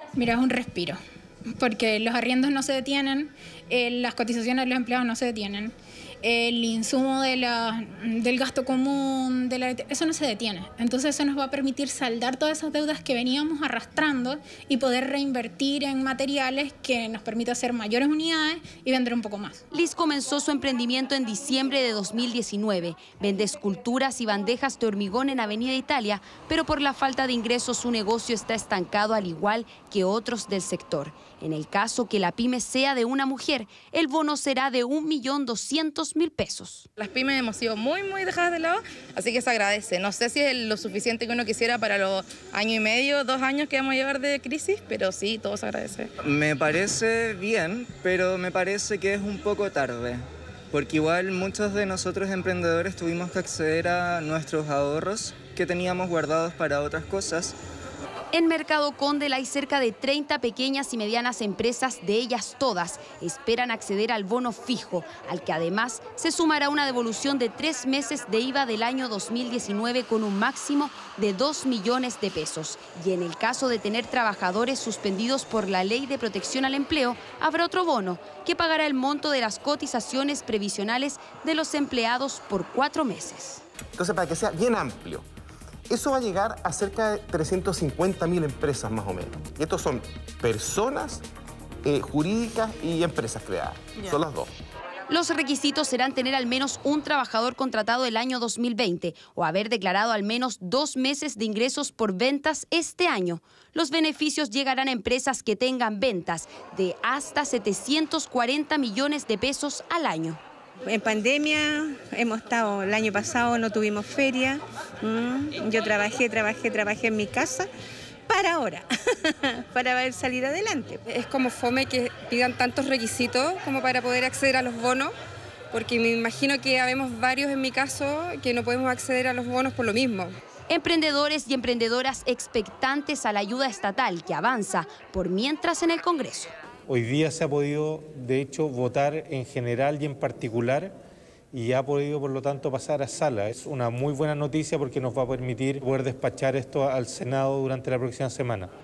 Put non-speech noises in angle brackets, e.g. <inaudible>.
Mira, es un respiro, porque los arriendos no se detienen, eh, las cotizaciones de los empleados no se detienen el insumo del gasto común, de la, eso no se detiene. Entonces eso nos va a permitir saldar todas esas deudas que veníamos arrastrando y poder reinvertir en materiales que nos permita hacer mayores unidades y vender un poco más. Liz comenzó su emprendimiento en diciembre de 2019. Vende esculturas y bandejas de hormigón en Avenida Italia, pero por la falta de ingresos su negocio está estancado al igual que otros del sector. En el caso que la pyme sea de una mujer, el bono será de 1.200.000 mil pesos. Las pymes hemos sido muy, muy dejadas de lado, así que se agradece. No sé si es lo suficiente que uno quisiera para los año y medio, dos años que vamos a llevar de crisis, pero sí, todo se agradece. Me parece bien, pero me parece que es un poco tarde porque igual muchos de nosotros emprendedores tuvimos que acceder a nuestros ahorros que teníamos guardados para otras cosas en Mercado Condel hay cerca de 30 pequeñas y medianas empresas, de ellas todas esperan acceder al bono fijo, al que además se sumará una devolución de tres meses de IVA del año 2019 con un máximo de 2 millones de pesos. Y en el caso de tener trabajadores suspendidos por la Ley de Protección al Empleo, habrá otro bono que pagará el monto de las cotizaciones previsionales de los empleados por cuatro meses. Entonces, para que sea bien amplio, eso va a llegar a cerca de 350.000 empresas más o menos. Y estos son personas eh, jurídicas y empresas creadas. Son las dos. Los requisitos serán tener al menos un trabajador contratado el año 2020 o haber declarado al menos dos meses de ingresos por ventas este año. Los beneficios llegarán a empresas que tengan ventas de hasta 740 millones de pesos al año. En pandemia hemos estado, el año pasado no tuvimos feria, yo trabajé, trabajé, trabajé en mi casa para ahora, <laughs> para ver salir adelante. Es como fome que pidan tantos requisitos como para poder acceder a los bonos, porque me imagino que habemos varios en mi caso que no podemos acceder a los bonos por lo mismo. Emprendedores y emprendedoras expectantes a la ayuda estatal que avanza por mientras en el Congreso. Hoy día se ha podido, de hecho, votar en general y en particular y ha podido, por lo tanto, pasar a sala. Es una muy buena noticia porque nos va a permitir poder despachar esto al Senado durante la próxima semana.